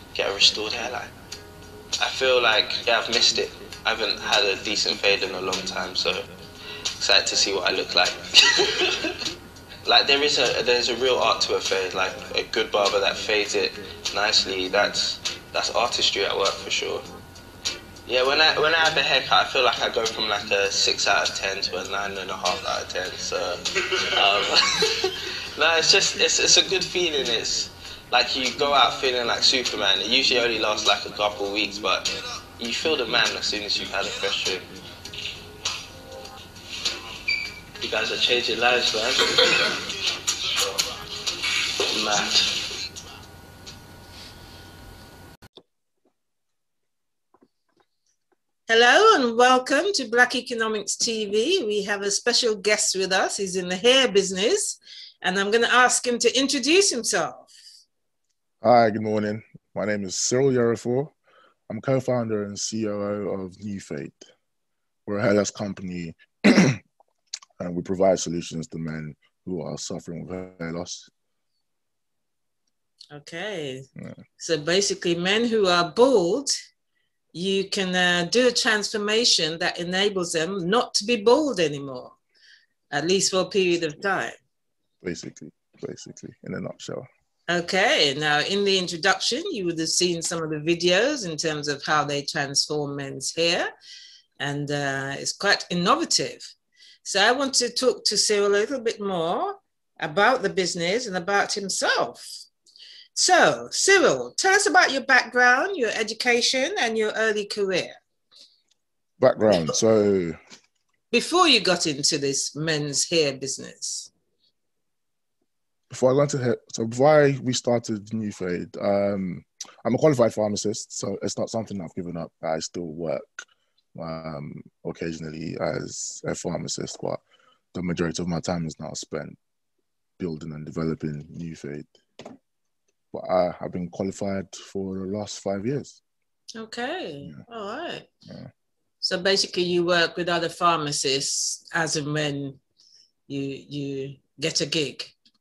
get a restored hairline. I feel like yeah, I've missed it. I haven't had a decent fade in a long time, so excited to see what I look like. like there is a there's a real art to a fade. Like a good barber that fades it nicely. That's that's artistry at work for sure. Yeah, when I when I have a haircut, I feel like I go from like a six out of ten to a nine and a half out of ten. So, um, no, it's just it's it's a good feeling. It's like you go out feeling like Superman. It usually only lasts like a couple of weeks, but you feel the man as soon as you've had a fresh trim. You guys are changing lives, man. Mad. Hello and welcome to Black Economics TV. We have a special guest with us. He's in the hair business, and I'm going to ask him to introduce himself. Hi, good morning. My name is Cyril Yerefor. I'm co-founder and COO of New Fade. We're a hairless company, and we provide solutions to men who are suffering with hair loss. Okay. Yeah. So basically, men who are bald you can uh, do a transformation that enables them not to be bald anymore, at least for a period of time. Basically, basically, in a nutshell. Okay, now in the introduction, you would have seen some of the videos in terms of how they transform men's hair, and uh, it's quite innovative. So I want to talk to Cyril a little bit more about the business and about himself. So, Cyril, tell us about your background, your education, and your early career. Background. So, before you got into this men's hair business, before I got into hair, so before I, we started New Fade, um, I'm a qualified pharmacist, so it's not something I've given up. I still work um, occasionally as a pharmacist, but the majority of my time is now spent building and developing New Fade but I have been qualified for the last five years. Okay, yeah. all right. Yeah. So basically, you work with other pharmacists as and when you you get a gig.